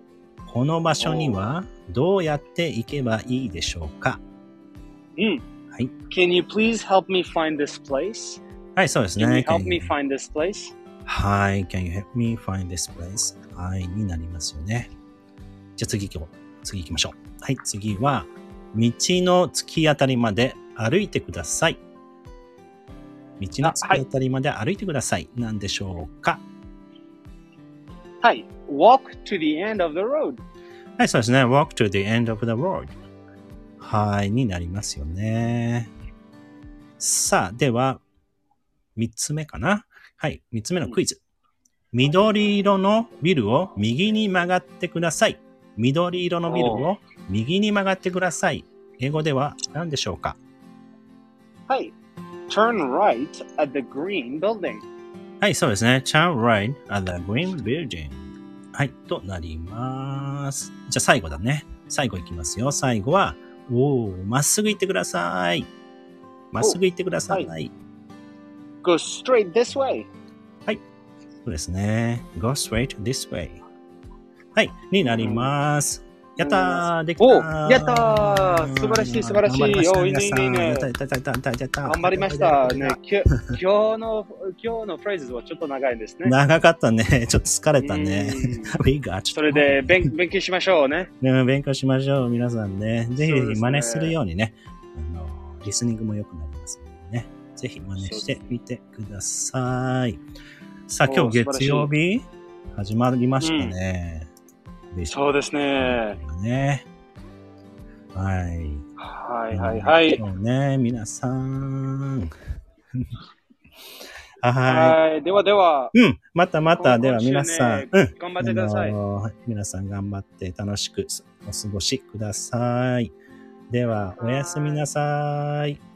この場所にはどうやって行けばいいでしょうかうん。はい。 Can you please help me find this place? はい、そうですね。 Can you help me Can you- find this place? はい。Can you help me find this place? はい。になりますよね。じゃあ次行こう。次行きましょう。はい。次は、道の突き当たりまで歩いてください。道の突き当たりまで歩いてください。何でしょうかはい。Walk to the end of the road. はい、そうですね。walk to the end of the world. はい。になりますよね。さあ、では、三つ目かな。はい。三つ目のクイズ。緑色のビルを右に曲がってください。緑色のビルを右に曲がってください。英語では何でしょうかはい。Turn right at the green building. はい、そうですね。turn right at the green building. はい、となります。じゃあ最後だね。最後いきますよ。最後は、おー、まっすぐ行ってください。まっすぐ行ってください。おは、はい Go straight this way. そうですね。go straight this way. はい、になります。やったーできたおやったー素晴らしい素晴らしい頑張りまたおいいねいいねいいね皆さんやったやったやったやったやった頑張りました。ね、きゅ今日の、今日のフレーズはちょっと長いですね。長かったね。ちょっと疲れたね。うん We got それで勉勉強しましょうね。ね、勉強しましょう、皆さんね。ぜひそうぜですひね真似するようにね、あの、リスニングも良くなりますのでね、ぜひ真似してみてください。さあ、今お日ー素晴らし月い曜日、始まりましたね。でそうですね。ね。はい。はいはいはい。今日ね、皆さ ん。ははい。ではでは、い。うん、またまた、では今週ね皆さん、うん。頑張ってくださあい。のー皆さん頑張って楽しくお過ごしください。では、おやすみなさい。